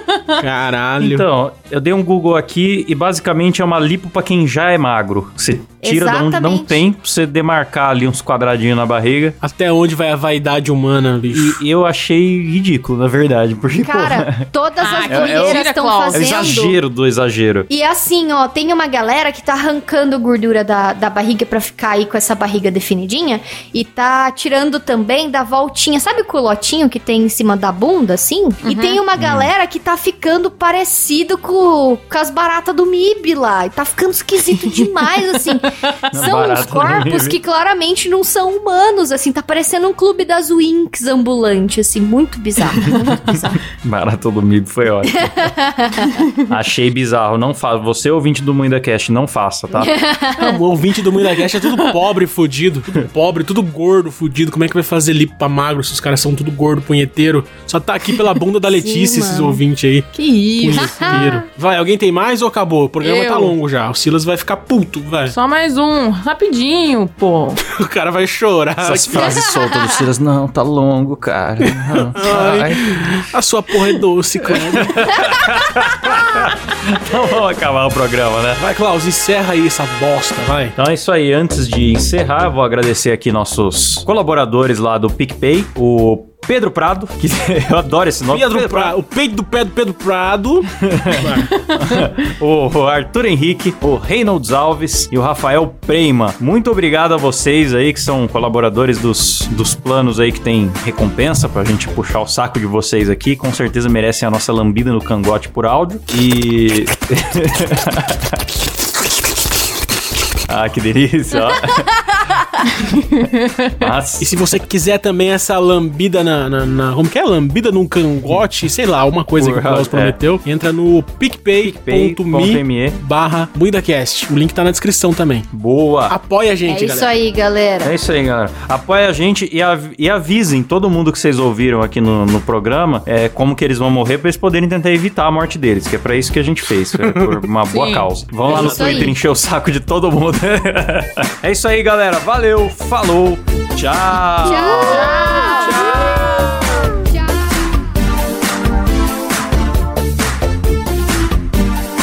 Caralho. Então, eu dei um Google aqui e basicamente é uma lipo pra quem já é magro. Você tira de onde não Exatamente. tem, pra você demarcar ali uns quadradinhos na barriga. Até onde vai a vaidade humana, bicho? E eu achei ridículo, na verdade, porque, pô, Cara, todas Ah, as é- é o- blogueiras estão Tira, Klaus. é o fazendo. exagero do exagero. E assim, ó, tem uma galera que tá arrancando gordura da, da barriga pra ficar aí com essa barriga definidinha e tá tirando também da voltinha. Sabe o culotinho que tem em cima da bunda, assim? E tem Hum. uma galera que tá ficando parecido com, com as baratas do MIB lá. E tá ficando esquisito demais, assim. são barata uns é do corpos MIB. que claramente não são humanos, assim. Tá parecendo um clube das Winx ambulante, assim. Muito bizarro. Maratona do Mibo foi ótimo. achei bizarro, não faça. Você, ouvinte do Muita Cast, não faça, tá? Ah, o ouvinte do Mundo Cast é tudo pobre, fudido. Tudo pobre, tudo gordo, fudido. Como é que vai fazer lipo pra magro se os caras são tudo gordo, punheteiro? Só tá aqui pela bunda da Sim, Letícia esses mano. ouvintes aí. Que isso. Piro. Vai, alguém tem mais ou acabou? O programa Eu. tá longo já. O Silas vai ficar puto, velho. Só mais um, rapidinho, pô. O cara vai chorar. Essas frases soltas do Silas, não, tá longo, cara. Não, Ai. A sua porra é doce, cara. Então vamos acabar o programa, né? Vai, Klaus, encerra aí essa bosta, vai. Então é isso aí. Antes de encerrar, vou agradecer aqui nossos colaboradores lá do PicPay, o Pedro Prado, que eu adoro esse nome. Pedro Prado, o peito do pé do Pedro Prado. o Arthur Henrique, o Reynolds Alves e o Rafael Preima. Muito obrigado a vocês aí que são colaboradores dos, dos planos aí que tem recompensa pra gente puxar o saco de vocês aqui. Com certeza merecem a nossa lambida no cangote por áudio. E. ah, que delícia, ó. Mas... E se você quiser também essa lambida na, na- na- Como que é? Lambida num cangote, sei lá, uma coisa que o Klaus É. prometeu. Entra no picpay.me pay.me. barra MuidaCast. O link tá na descrição também. Boa. Apoia a gente, é isso galera. aí, galera. É isso aí, galera. Apoia a gente e, av- e avisem todo mundo que vocês ouviram aqui no, no programa é, como que eles vão morrer pra eles poderem tentar evitar a morte deles, que é pra isso que a gente fez, é por uma boa Sim. causa. Vão lá É no isso Twitter aí. encher o saco de todo mundo. é isso aí, galera. Valeu, falou, tchau. Tchau. Tchau.